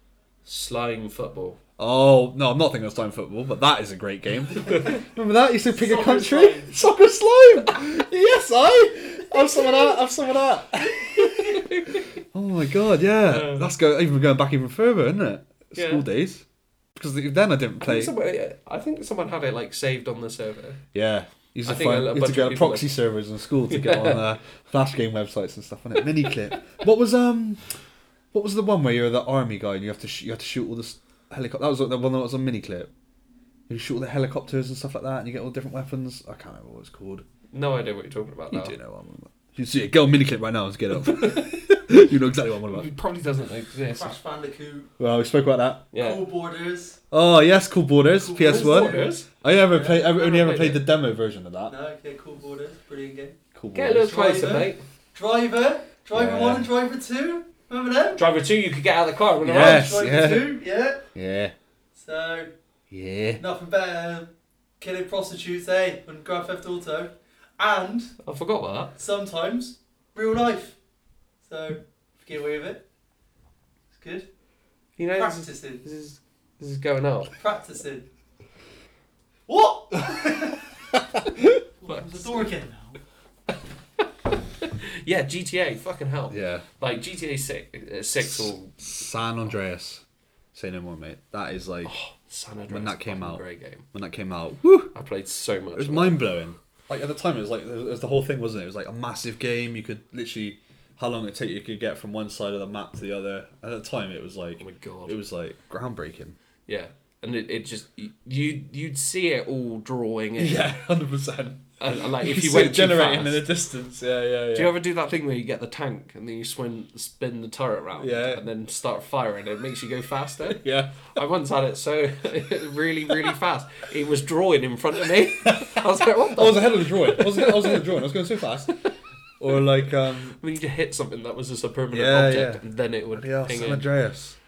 Slime football. Oh no, I'm not thinking of slime football, but that is a great game. Remember that? You used to pick a Soccer country. slime. Soccer slime. yes, I. Have some of that. Have some of that. oh my god, yeah. Um, That's go even going back even further, isn't it? Yeah. School days. Because then I didn't I think, play. someone, I think someone had it like saved on the server. Yeah. Used I to think a find, lot- a used to bunch go of to people proxy servers in school to get on uh, flash game websites and stuff on it. Mini clip. What was um, what was the one where you're the army guy and you have to sh- you have to shoot all this helicopter? That was the one that was on mini clip. You shoot all the helicopters and stuff like that, and you get all different weapons. I can't remember what it's called. No idea what you're talking about You now. do know what I'm on about. You see it. Go on mini clip right now. Let's get up. you know exactly what I'm on about. It probably doesn't exist. Crash Bandicoot, Well, we spoke about that. Yeah. Cool Borders. Oh yes, Cool Borders, Cool PS One. Borders. I never played. I only ever played played it. the demo version Uh, of that. No, yeah, Cool Borders, brilliant game. Cool Get a little Borders. closer, mate. Driver, Driver Yeah. 1 and Driver 2, remember them? Driver two, you could get out of the car. Yeah. Yes, Driver yeah. 2, yeah. Yeah, So, yeah. nothing better than killing prostitutes, eh, on Grand Theft Auto. And, I forgot about that. sometimes, real life. So, get away with it. It's good. You know, this is, Practicing. this is this is going out. Practicing. What? Opens the door again now. Yeah, GTA, fucking hell. Yeah. Like GTA six, uh, six or San Andreas. Say no more, mate. That is like San Andreas. When that came fucking out. great game. when that came out. Woo, I played so much. it was of it. mind blowing. Like at the time, it was like it was the whole thing, wasn't it? It was like a massive game. You could literally how long it take you could get from one side of the map to the other. At the time, it was like Oh my god. it was like groundbreaking. Yeah, and it, it just you you'd see it all drawing in. Yeah, hundred percent. And, and, like if you see went it too generating fast. in the distance. Yeah, yeah, yeah. Do you ever do that thing where you get the tank and then you swing, spin the turret round Yeah. and then start firing? It makes you go faster. yeah. I once had it so really, really fast. It was drawing in front of me. I was like, what I the? was ahead of the drawing. I was, I was ahead of the drawing. I was going so fast. Or like um. When you just hit something that was just a permanent Yeah, object, yeah. and then it would Yeah, ping San in. Andreas.